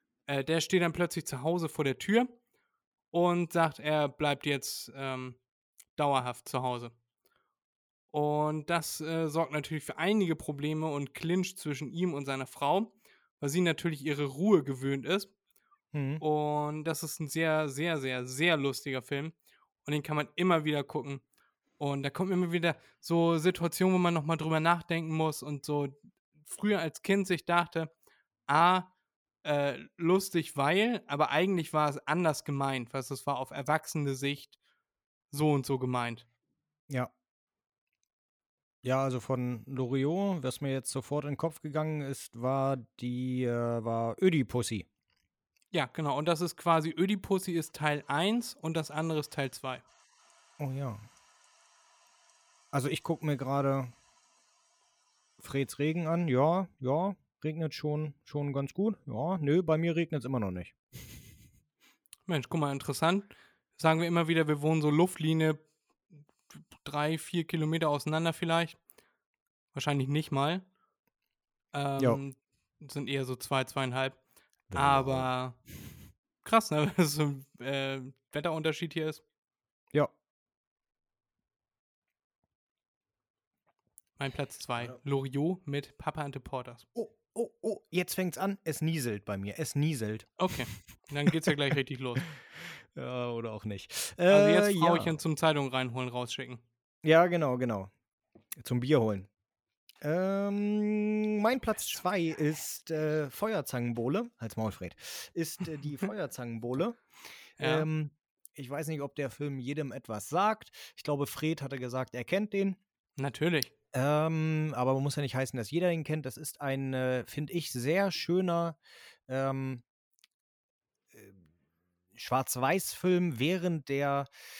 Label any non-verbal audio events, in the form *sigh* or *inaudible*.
äh, der steht dann plötzlich zu Hause vor der Tür und sagt, er bleibt jetzt ähm, dauerhaft zu Hause. Und das äh, sorgt natürlich für einige Probleme und Clinch zwischen ihm und seiner Frau, weil sie natürlich ihre Ruhe gewöhnt ist. Mhm. Und das ist ein sehr, sehr, sehr, sehr lustiger Film. Und den kann man immer wieder gucken. Und da kommen immer wieder so Situationen, wo man nochmal drüber nachdenken muss und so früher als Kind sich dachte, ah, äh, lustig, weil, aber eigentlich war es anders gemeint, was es war auf erwachsene Sicht so und so gemeint. Ja. Ja, also von Loriot, was mir jetzt sofort in den Kopf gegangen ist, war die, äh, war Ödipussy. Ja, genau. Und das ist quasi Ödipussy ist Teil 1 und das andere ist Teil 2. Oh ja. Also ich gucke mir gerade Freds Regen an. Ja, ja, regnet schon, schon ganz gut. Ja, nö, bei mir regnet es immer noch nicht. Mensch, guck mal, interessant. Sagen wir immer wieder, wir wohnen so Luftlinie drei, vier Kilometer auseinander vielleicht. Wahrscheinlich nicht mal. Ähm, sind eher so zwei, zweieinhalb. Aber krass, ne? *laughs* Was so ein äh, Wetterunterschied hier ist. Ja. Mein Platz 2. Ja. Loriot mit Papa and the Porters. Oh, oh, oh, jetzt fängt's an. Es nieselt bei mir. Es nieselt. Okay, dann geht's ja gleich richtig los. *laughs* Ja, oder auch nicht. Also Äh, jetzt ja. Frauchen zum Zeitung reinholen, rausschicken. Ja, genau, genau. Zum Bier holen. Ähm, mein Platz 2 ist äh, Feuerzangenbowle, als Maulfred, ist äh, die *laughs* Feuerzangenbowle. Ja. Ähm, ich weiß nicht, ob der Film jedem etwas sagt. Ich glaube, Fred hatte gesagt, er kennt den. Natürlich. Ähm, aber muss ja nicht heißen, dass jeder ihn kennt. Das ist ein, äh, finde ich, sehr schöner ähm, äh, Schwarz-Weiß-Film während der